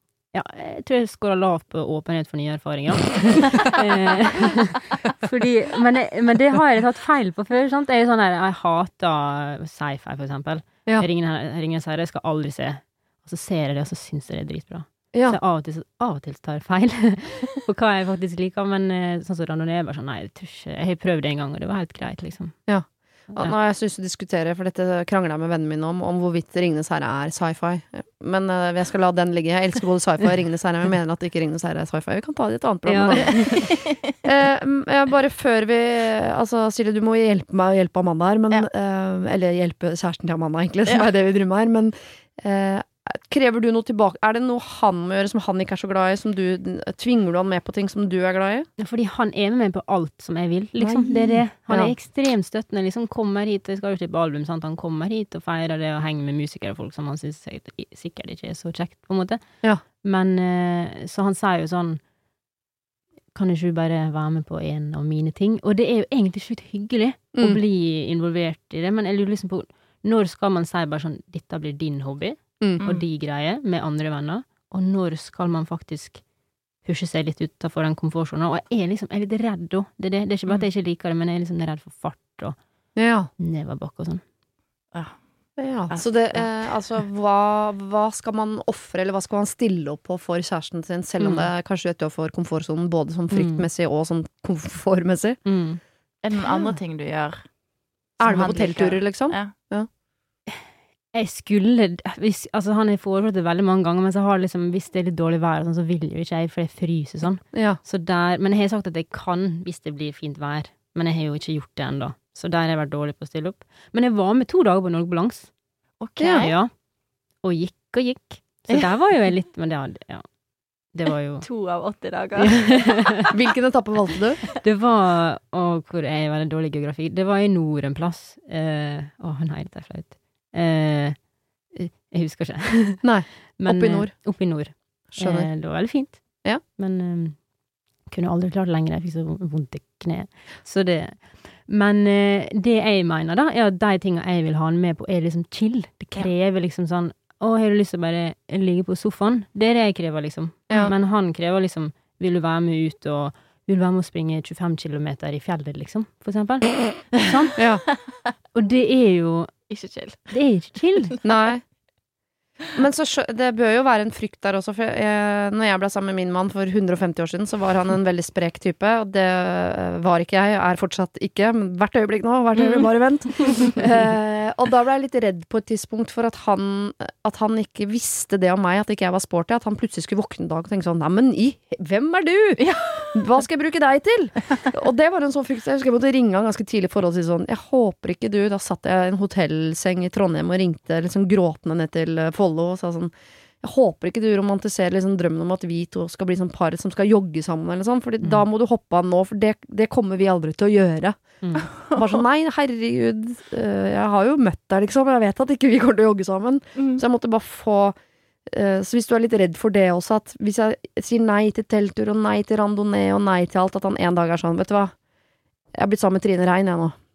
ja, jeg tror jeg scorer lavt på åpenhet for nye erfaringer. Eh, Fordi, men, jeg- men det har jeg tatt feil på før. Sant? Jeg, er sånn her, jeg hater sci-fi, for eksempel. Ja. Jeg ringer, jeg ringer en serie, jeg skal aldri se. Og så ser jeg det, og så syns jeg det er dritbra. Ja. Så jeg av og til, av og til tar jeg feil på hva jeg faktisk liker, men eh, sånn som randonee jeg er bare sånn, nei, jeg tror ikke Jeg har prøvd det en gang, og det var helt greit, liksom. Ja. Ja. Ja. Nå har jeg lyst til å diskutere, for dette krangla jeg med vennene mine om, om hvorvidt Ringenes herre er sci-fi. Men eh, jeg skal la den ligge. Jeg elsker både sci-fi og Ringenes herre, men jeg mener at ikke Ringenes herre er sci-fi. Vi kan ta det i et annet program. Ja. Eh, m- eh, bare før vi Altså, Silje, du må hjelpe meg å hjelpe Amanda her, men Ja. eh, Eller hjelpe kjæresten til Amanda, egentlig, som Ja. er det vi driver med her, men eh, Krever du noe tilbake? Er det noe han må gjøre som han ikke er så glad i? Som du, tvinger du han med på ting som du er glad i? Fordi han er med meg på alt som jeg vil, liksom. Det er det. Han Ja. er ekstremt støttende. Liksom kommer hit, jeg skal jo slippe album, sant. Han kommer hit og feirer det og henger med musikere og folk som han syns sikkert sikkert ikke er så kjekt, på en måte. Ja. Men eh, så han sier jo sånn Kan ikke du bare være med på en av mine ting? Og det er jo egentlig sjukt hyggelig å Mm. bli involvert i det, men jeg lurer liksom på når skal man si bare sånn 'dette blir din hobby', Mm. og de greier, med andre venner, og når skal man faktisk pushe seg litt utafor den komfortsonen? Og jeg er liksom jeg er litt redd òg. Det, er det, det er ikke bare at jeg ikke liker det, men jeg er liksom redd for fart og Ja. nedoverbakke og sånn. Ah. Ja, så det, eh, altså, hva, hva skal man ofre, eller hva skal man stille opp på for kjæresten sin, selv om Mm. det er kanskje utenfor komfortsonen, både sånn Mm. fryktmessig og sånn komfortmessig? Er det noen andre ting du gjør? som Er du med han på liker? teltturer, liksom? Ja. Jeg skulle hvis, Altså, han har foreslått det veldig mange ganger, men så har det liksom, hvis det er litt dårlig vær, og sånn, så vil jo ikke jeg, for jeg fryser sånn. Ja. Så der, men jeg har sagt at jeg kan hvis det blir fint vær, men jeg har jo ikke gjort det ennå. Så der har jeg vært dårlig på å stille opp. Men jeg var med to dager på Norge Balanse. Ok. Ja. ja. Og gikk og gikk. Så Ja. der var jo jeg litt Men det, hadde- ja. det var jo To av 80 dager. Hvilken etappe valgte du? Det var Å, hvor er jeg veldig dårlig i geografi. Det var i nord en plass. Eh, å nei, dette er flaut. Eh, jeg husker ikke. Nei, Men, opp i eh, nord. Opp i nord. Skjønner. Eh, det var veldig fint. Ja. Men eh, kunne aldri klart det lenger. Jeg fikk så vondt i kneet. Så det Men eh, det jeg mener, da, er at de tinga jeg vil ha han med på, er liksom chill. Det krever liksom sånn Å, har du lyst til å bare ligge på sofaen? Det er det jeg krever, liksom. Ja. Men han krever liksom Vil du være med ut og Vil du være med å springe 25 km i fjellet, liksom? For eksempel. sånn. Ja. Og det er jo Ikke chill. Det er ikke chill. Nei. Men så, skjø- det bør jo være en frykt der også, for jeg, når jeg ble sammen med min mann for 150 år siden, så var han en veldig sprek type, og det øh, var ikke jeg, er fortsatt ikke, men hvert øyeblikk nå, hvert øyeblikk, bare vent. Eh, og da ble jeg litt redd på et tidspunkt for at han, at han ikke visste det om meg, at ikke jeg var sporty, at han plutselig skulle våkne en dag og tenke sånn, neimen, i- hvem er du? Hva skal jeg bruke deg til? Og det var en sånn frykt. Jeg husker jeg måtte ringe han ganske tidlig i forhold og si sånn Jeg håper ikke du Da satt jeg i en hotellseng i Trondheim og ringte liksom gråtende ned til eh, Follo og sa sånn Jeg håper ikke du romantiserer liksom drømmen om at vi to skal bli sånn par som skal jogge sammen eller sånn, Fordi da må du hoppe av nå, for det, det kommer vi aldri til å gjøre. Mm. Bare sånn Nei, herregud, eh, jeg har jo møtt deg, liksom, og jeg vet at ikke vi kommer til å jogge sammen. Mm. Så jeg måtte bare få eh, Så hvis du er litt redd for det også, at hvis jeg sier nei til telttur og nei til randonee og nei til alt, at han en dag er sånn, vet du hva Jeg er blitt sammen med Trine Rein, jeg nå.